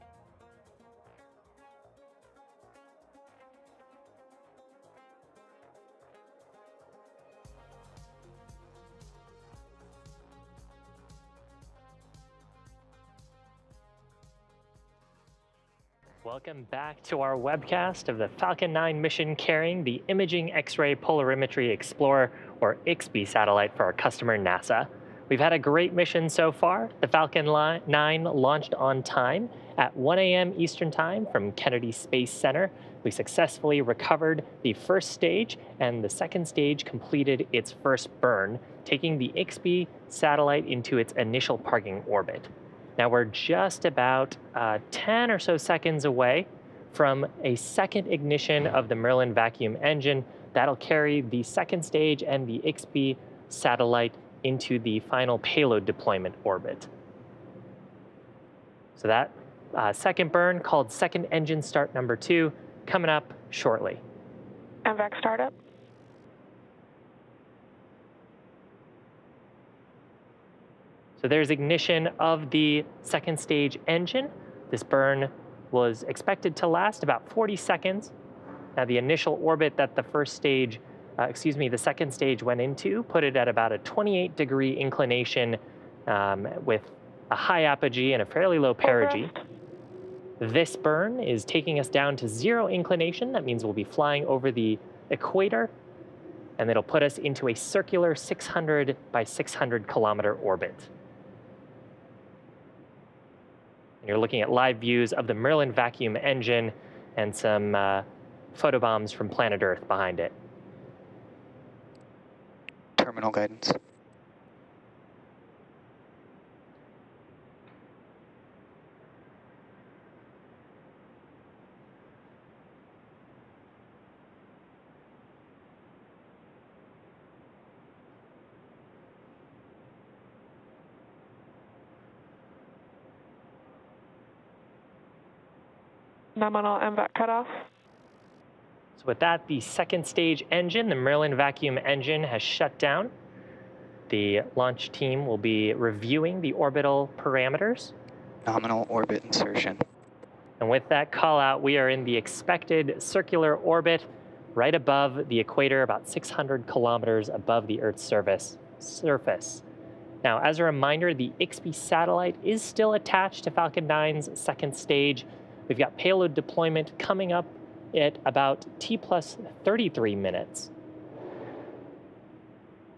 Welcome back to our webcast of the Falcon 9 mission carrying the Imaging X-ray Polarimetry Explorer, or IXPE satellite for our customer NASA. We've had a great mission so far. The Falcon 9 launched on time at 1 a.m. Eastern Time from Kennedy Space Center. We successfully recovered the first stage, and the second stage completed its first burn, taking the IXPE satellite into its initial parking orbit. Now we're just about uh, 10 or so seconds away from a second ignition of the Merlin vacuum engine. That'll carry the second stage and the IXPE satellite into the final payload deployment orbit. So that uh, second burn called second engine start number two coming up shortly. MVAC startup. So there's ignition of the second stage engine. This burn was expected to last about 40 seconds. Now the initial orbit that the first stage, uh, excuse me, the second stage went into put it at about a 28 degree inclination um, with a high apogee and a fairly low perigee. This burn is taking us down to zero inclination. That means we'll be flying over the equator and it'll put us into a circular 600 by 600 kilometer orbit. And you're looking at live views of the Merlin vacuum engine and some uh, photobombs from planet Earth behind it. Terminal guidance. Nominal MVAC cutoff. So with that, the second stage engine, the Merlin vacuum engine, has shut down. The launch team will be reviewing the orbital parameters. Nominal orbit insertion. And with that call out, we are in the expected circular orbit right above the equator, about 600 kilometers above the Earth's surface. surface. Now, as a reminder, the IXPE satellite is still attached to Falcon 9's second stage. We've got payload deployment coming up at about T plus 33 minutes.